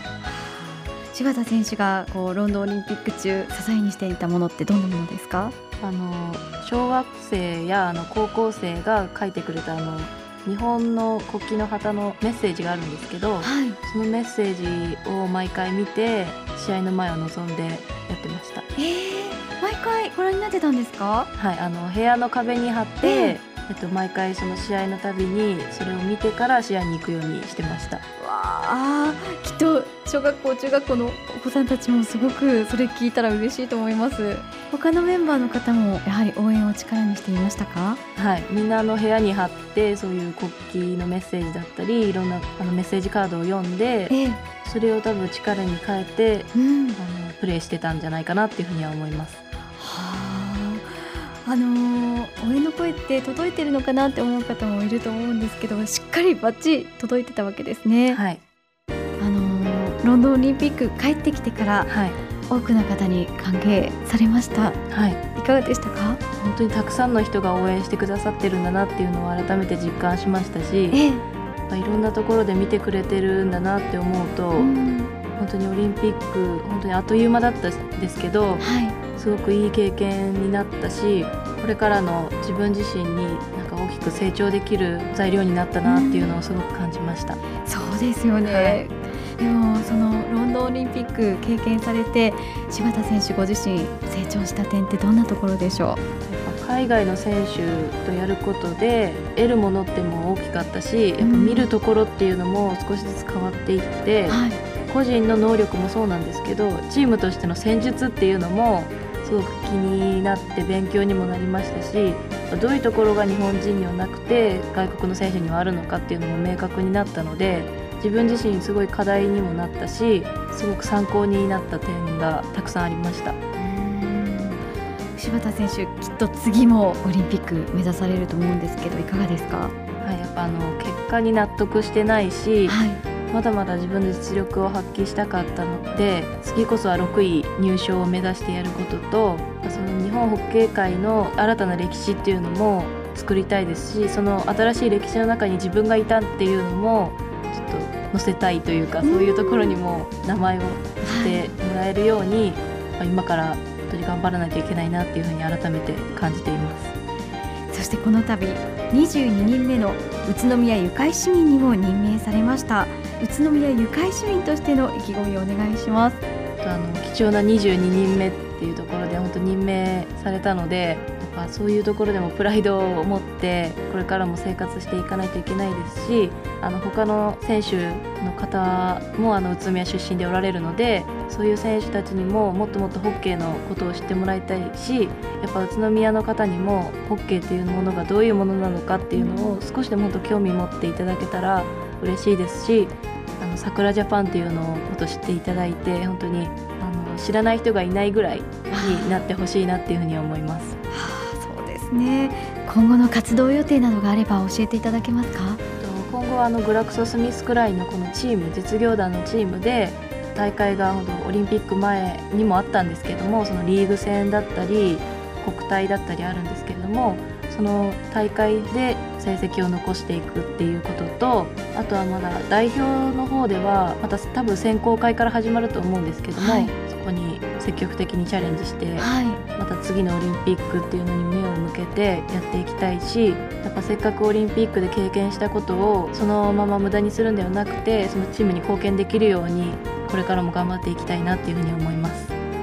柴田選手がこうロンドンオリンピック中支えにしていたものってどんなものですか？あの小学生やあの高校生が書いてくれたあの日本の国旗の旗のメッセージがあるんですけど、はい、そのメッセージを毎回見て試合の前を望んでやってました。えー、毎回ご覧になってたんですか？はい、あの部屋の壁に貼って、えーえっと、毎回その試合のたびにそれを見てから試合に行くようにしてました。わあきっと小学校中学校のお子さんたちもすごくそれ聞いたら嬉しいと思います。他のメンバーの方もやはり応援を力にしていましたか？はいみんなの部屋に貼ってそういう国旗のメッセージだったりいろんなあのメッセージカードを読んで、ええ、それを多分力に変えて、うん、あのプレーしてたんじゃないかなっていうふうには思いますあのー、応援の声って届いてるのかなって思う方もいると思うんですけどしっかりバッチリ届いてたわけですね。はい、あのー、ロンドンオリンピック帰ってきてから、はい、多くの方に歓迎されました。はい、いかがでしたか？本当にたくさんの人が応援してくださってるんだなっていうのを改めて実感しましたし、ええ、いろんなところで見てくれてるんだなって思うと、うん、本当にオリンピック本当にあっという間だったんですけど、はい、すごくいい経験になったしこれからの自分自身になんか大きく成長できる材料になったなっていうのをすごく感じました。そうですよね、はい、でもそのロンドンオリンピック経験されて柴田選手ご自身成長した点ってどんなところでしょう？海外の選手とやることで得るものっても大きかったしやっぱ見るところっていうのも少しずつ変わっていって、はい、個人の能力もそうなんですけどチームとしての戦術っていうのもすごく気になって勉強にもなりましたしどういうところが日本人にはなくて外国の選手にはあるのかっていうのも明確になったので自分自身すごい課題にもなったしすごく参考になった点がたくさんありました。柴田選手きっと次もオリンピック目指されると思うんですけどいかがですか、はい、やっぱあの結果に納得してないし、はい、まだまだ自分の実力を発揮したかったので次こそは6位入賞を目指してやることとその日本ホッケー界の新たな歴史っていうのも作りたいですしその新しい歴史の中に自分がいたっていうのもちょっと載せたいというか、そういうところにも名前をしてもらえるように、はい、今から本当に頑張らないといけないなっていうふうに改めて感じています。そしてこの度22人目の宇都宮ゆかい市民にも任命されました。宇都宮ゆかい市民としての意気込みをお願いします。あの貴重な22人目っていうところで本当任命されたのでやっぱそういうところでもプライドを持ってこれからも生活していかないといけないですしあの他の選手の方もあの宇都宮出身でおられるのでそういう選手たちにももっともっとホッケーのことを知ってもらいたいしやっぱ宇都宮の方にもホッケーっていうものがどういうものなのかっていうのを少しでも本当興味持っていただけたら嬉しいですしの桜ジャパンっていうのをこと知っていただいて本当にあの知らない人がいないぐらいになってほしいなっていうふうに思います。そうですね。今後の活動予定などがあれば教えていただけますか？今後はあのグラクソ・スミスクライのこのチーム実業団のチームで大会がオリンピック前にもあったんですけどもそのリーグ戦だったり国体だったりあるんですけれどもその大会で成績を残していくっていうこととあとはまだ代表の方ではまた多分選考会から始まると思うんですけども、はい、そこに積極的にチャレンジして、はい、また次のオリンピックっていうのに目を向けてやっていきたいしやっぱせっかくオリンピックで経験したことをそのまま無駄にするんではなくてそのチームに貢献できるようにこれからも頑張っていきたいなっていうふうに思います。